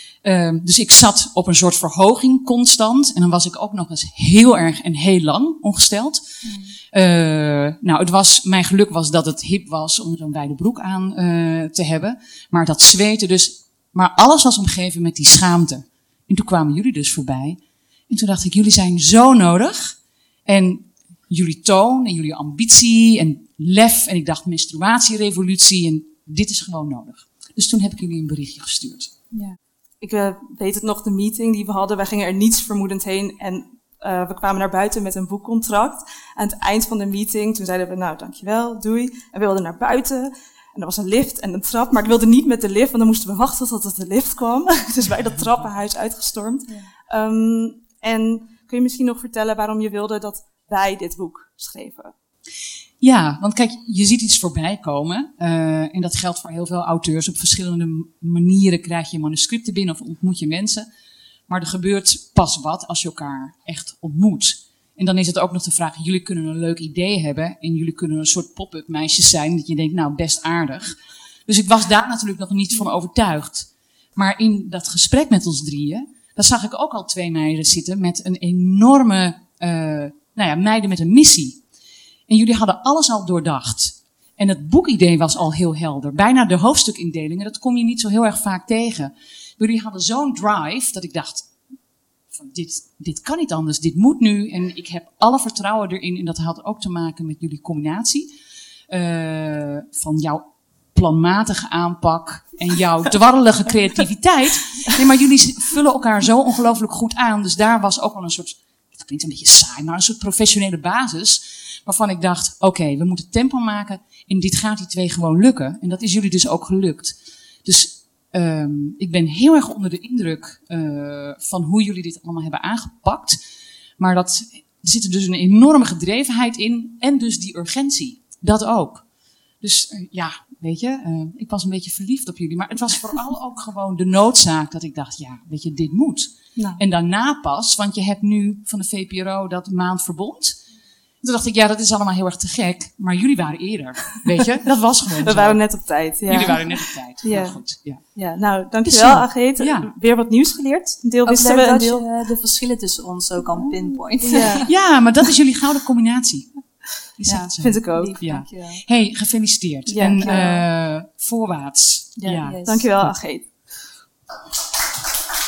Uh, dus ik zat op een soort verhoging constant. En dan was ik ook nog eens heel erg en heel lang ongesteld. Mm. Uh, nou, het was, mijn geluk was dat het hip was om zo'n wijde broek aan uh, te hebben. Maar dat zweten dus. Maar alles was omgeven met die schaamte. En toen kwamen jullie dus voorbij. En toen dacht ik, jullie zijn zo nodig. En jullie toon en jullie ambitie en lef. En ik dacht menstruatierevolutie en dit is gewoon nodig. Dus toen heb ik jullie een berichtje gestuurd. Ja. Ik uh, weet het nog, de meeting die we hadden. Wij gingen er niets vermoedend heen en uh, we kwamen naar buiten met een boekcontract. Aan het eind van de meeting, toen zeiden we, nou dankjewel, doei. En we wilden naar buiten. En er was een lift en een trap, maar ik wilde niet met de lift, want dan moesten we wachten tot de lift kwam. dus wij dat trappenhuis uitgestormd. Ja. Um, en kun je misschien nog vertellen waarom je wilde dat wij dit boek schreven? Ja, want kijk, je ziet iets voorbij komen. Uh, en dat geldt voor heel veel auteurs. Op verschillende manieren krijg je manuscripten binnen of ontmoet je mensen. Maar er gebeurt pas wat als je elkaar echt ontmoet. En dan is het ook nog de vraag, jullie kunnen een leuk idee hebben. En jullie kunnen een soort pop-up meisjes zijn. Dat je denkt, nou, best aardig. Dus ik was daar natuurlijk nog niet van overtuigd. Maar in dat gesprek met ons drieën, daar zag ik ook al twee meiden zitten met een enorme, uh, nou ja, meiden met een missie. En jullie hadden alles al doordacht. En het boekidee was al heel helder. Bijna de hoofdstukindelingen, dat kom je niet zo heel erg vaak tegen. Jullie hadden zo'n drive dat ik dacht, van dit, dit kan niet anders, dit moet nu. En ik heb alle vertrouwen erin. En dat had ook te maken met jullie combinatie. Uh, van jouw planmatige aanpak en jouw dwarrelige creativiteit. Nee, maar jullie vullen elkaar zo ongelooflijk goed aan. Dus daar was ook wel een soort, het klinkt een beetje saai, maar een soort professionele basis. Waarvan ik dacht, oké, okay, we moeten tempo maken. En dit gaat die twee gewoon lukken. En dat is jullie dus ook gelukt. Dus um, ik ben heel erg onder de indruk uh, van hoe jullie dit allemaal hebben aangepakt. Maar dat, er zit er dus een enorme gedrevenheid in. En dus die urgentie. Dat ook. Dus uh, ja, weet je, uh, ik was een beetje verliefd op jullie. Maar het was vooral ook gewoon de noodzaak dat ik dacht, ja, weet je, dit moet. Nou. En daarna pas, want je hebt nu van de VPRO dat maandverbond. Toen dacht ik, ja, dat is allemaal heel erg te gek. Maar jullie waren eerder, weet je? Dat was gewoon We zo. waren net op tijd, ja. Jullie waren net op tijd. Ja. Nou, goed, ja. ja, nou, dankjewel, Dus, Agete. ja. Weer wat nieuws geleerd. Een deel Ook wisten we, een dat deel... je eh, de verschillen tussen ons zo kan pinpointen. Ja, ja, maar dat is jullie gouden combinatie. Is ja dat zo? vind ik ook. Lief, Ja. dankjewel. hey, gefeliciteerd. Ja, en uh, voorwaarts. Ja, Ja. yes. Dankjewel, Agete.